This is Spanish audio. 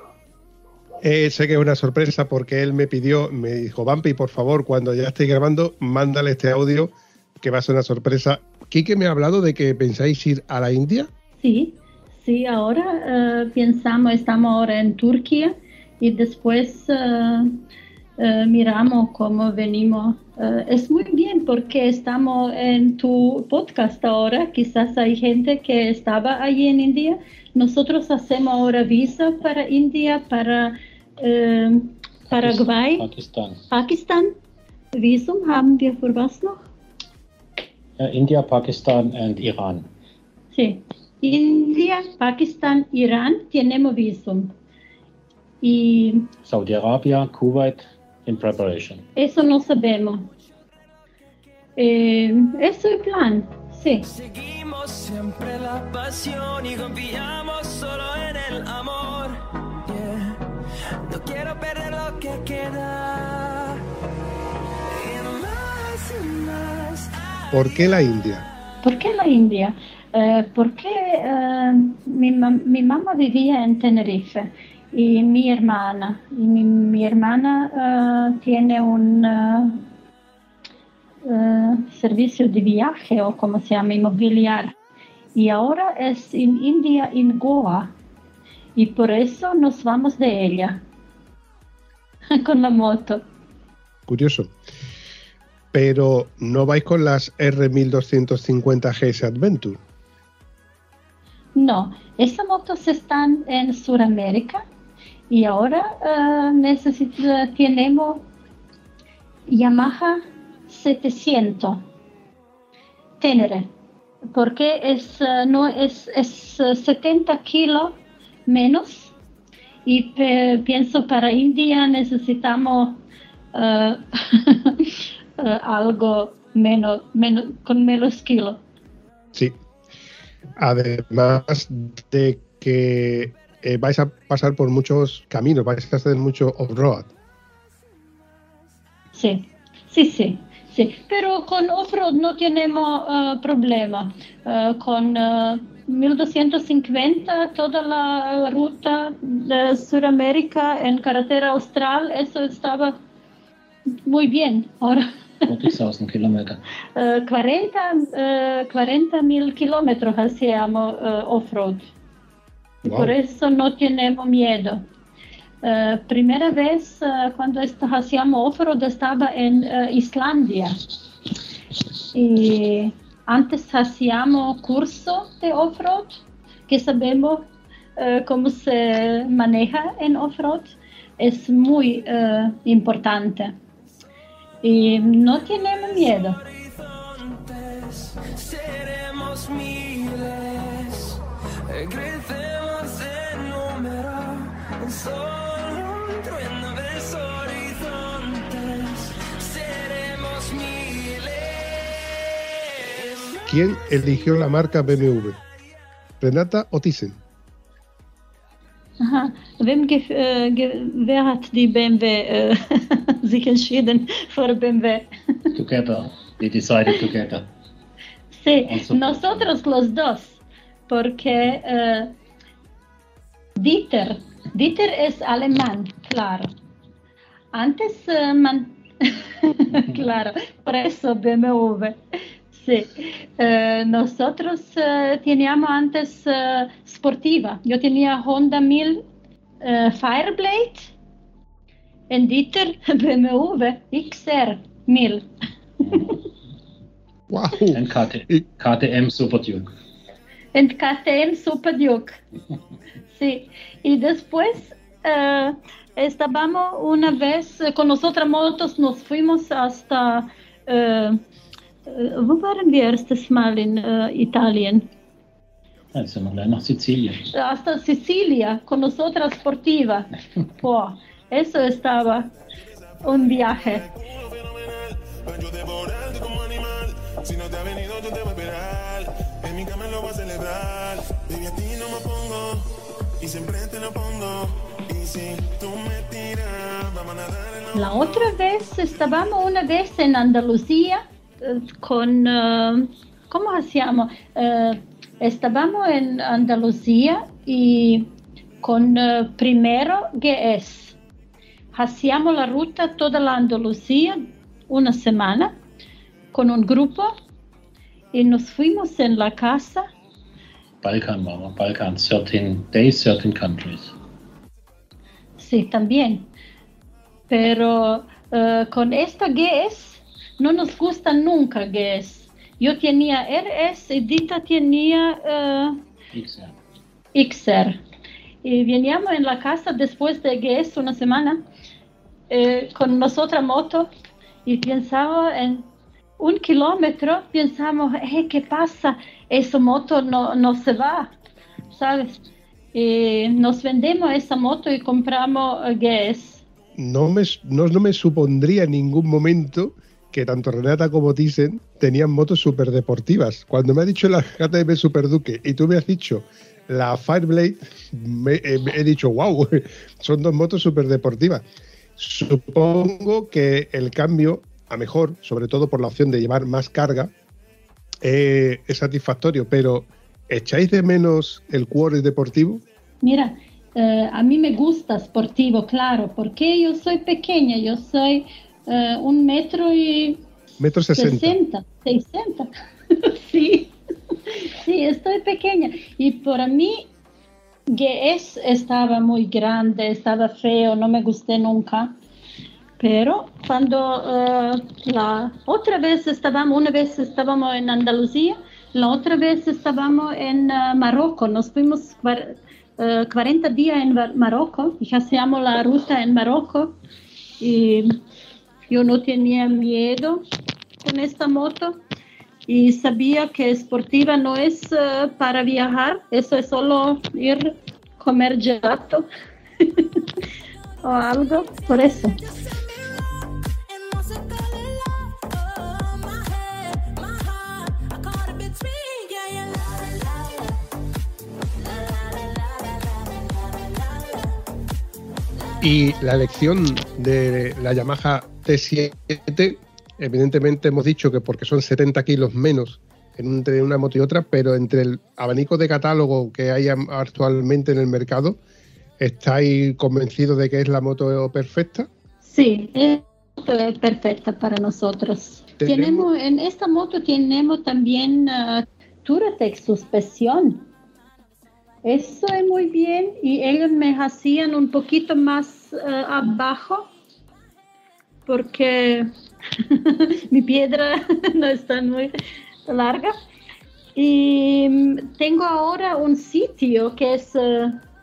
Eh, sé que es una sorpresa porque él me pidió, me dijo, Vampi, por favor, cuando ya estéis grabando, mándale este audio que va a ser una sorpresa. Quique me ha hablado de que pensáis ir a la India. Sí, sí, ahora eh, pensamos, estamos ahora en Turquía y después eh, eh, miramos cómo venimos. Es muy bien porque estamos en tu podcast ahora. Quizás hay gente que estaba allí en India. Nosotros hacemos ahora visa para India, para äh, Paraguay, Pakistan. Pakistan. Visum haben wir für was noch? India, Pakistan and Iran. Sí. India, Pakistan, Irán tenemos visum. Y Saudi Arabia, Kuwait, in preparation. Eso no sabemos. Eh, eso es el plan, sí. Seguimos siempre la pasión y confiamos solo en el amor. Quiero perder lo que queda. Y más y más. ¿Por qué la India? ¿Por qué la India? Eh, porque eh, mi, mi mamá vivía en Tenerife y mi hermana. Y mi, mi hermana eh, tiene un eh, eh, servicio de viaje o como se llama, inmobiliario. Y ahora es en India, en Goa. Y por eso nos vamos de ella con la moto. Curioso. Pero no vais con las R1250 GS Adventure. No, esas motos están en Sudamérica y ahora necesita- tenemos Yamaha 700 Tenere, porque es, eh, no, es, es eh, 70 kilos menos y pe- pienso para India necesitamos eh, eh, algo menos, menos, con menos kilos. Sí. Además de que eh, vais a pasar por muchos caminos, vais a hacer mucho off-road. Sí, sí, sí, sí. Pero con off-road no tenemos eh, problema. Eh, con eh, 1250, toda la ruta de Sudamérica en carretera austral, eso estaba muy bien. Ahora 40,000 kilometer. eh, 40 eh, 40 mil kilómetros hacíamos eh, off-road. Wow. Por eso no tenemos miedo. Eh, primera vez eh, cuando hacíamos off-road estaba en Islandia. Y antes hacíamos curso de off-road, que sabemos eh, cómo se maneja en off-road. Es muy eh, importante. Y no tenemos miedo. seremos miles, ¿Quién eligió la marca BMW? ¿Renata o Thyssen? Aha. Wem äh, ge wer hat die BMW äh, sich entschieden für BMW? Together. We decided together. Sí, Also- nosotros los dos, porque eh, Dieter, Dieter es alemán, claro. Antes, eh, man- claro, por eso BMW. Sí, Eh, nosotros eh, teníamos antes eh, sportiva. Yo tenía Honda 1000 eh, Fireblade, en Dieter BMW XR 1000. ¡Wow! And KT, KTM Super Duke. en KTM Super Duke. Sí, y después eh, estábamos una vez con las otras motos, nos fuimos hasta, wo waren wir erstes Mal in äh, Italien? Sizilien. Hasta Sicilia con nosotras sportiva. Eso estaba un viaje. Yo devorarte como animal. Si no te ha venido, yo te voy a esperar. En mi cama lo voy a celebrar. Baby, a ti no me pongo. Y siempre te lo pongo. Y si tú me tiras, vamos a nadar en la La otra vez estábamos una vez en Andalucía con, eh, ¿cómo hacíamos? Eh, estábamos en Andalucía y con eh, primero GS. Hacíamos la ruta toda la Andalucía una semana con un grupo y nos fuimos en la casa. Balkan wir. Balkan. 13 days, 13 countries. Sí, también. Pero con esta GS no nos gusta nunca GS. Yo tenía RS y Dita tenía eh, XR. XR. Y veníamos en la casa después de GS una semana eh, con nuestra moto y pensaba en un kilómetro, pensamos, "Eh, ¿qué pasa? Esa moto no, no se va, ¿sabes? Y nos vendemos esa moto y compramos GS. No me, no, no me supondría en ningún momento que tanto Renata como Thyssen tenían motos súper deportivas. Cuando me ha dicho la KTM Super Duque y tú me has dicho la Fireblade, me, eh, he dicho, wow, son dos motos súper deportivas. Supongo que el cambio a mejor, sobre todo por la opción de llevar más carga, eh, es satisfactorio, pero ¿echáis de menos el cuore deportivo? Mira, eh, a mí me gusta sportivo, claro, porque yo soy pequeña, yo soy eh, un metro y Metro sesenta. 60, 60. sí, sí, estoy pequeña. Y para mí, GS estaba muy grande, estaba feo, no me gusté nunca. Pero cuando eh, la otra vez estábamos, una vez estábamos en Andalucía, la otra vez estábamos en eh, Marruecos, nos fuimos eh, 40 días en Mar- Marruecos y hacíamos la ruta en Marruecos y yo no tenía miedo con esta moto y sabía que esportiva no es eh, para viajar, eso es solo ir comer gelato o algo, por eso. Y la elección de la Yamaha T7, evidentemente hemos dicho que porque son 70 kilos menos entre una moto y otra, pero entre el abanico de catálogo que hay actualmente en el mercado, ¿estáis convencidos de que es la moto perfecta? Sí, es perfecta para nosotros. Tenemos- Tenemos, en esta moto tenemos también uh, Touratech suspensión. Eso es muy bien y ellos me hacían un poquito más eh, abajo porque mi piedra no está muy larga. Y tengo ahora un sitio que es eh,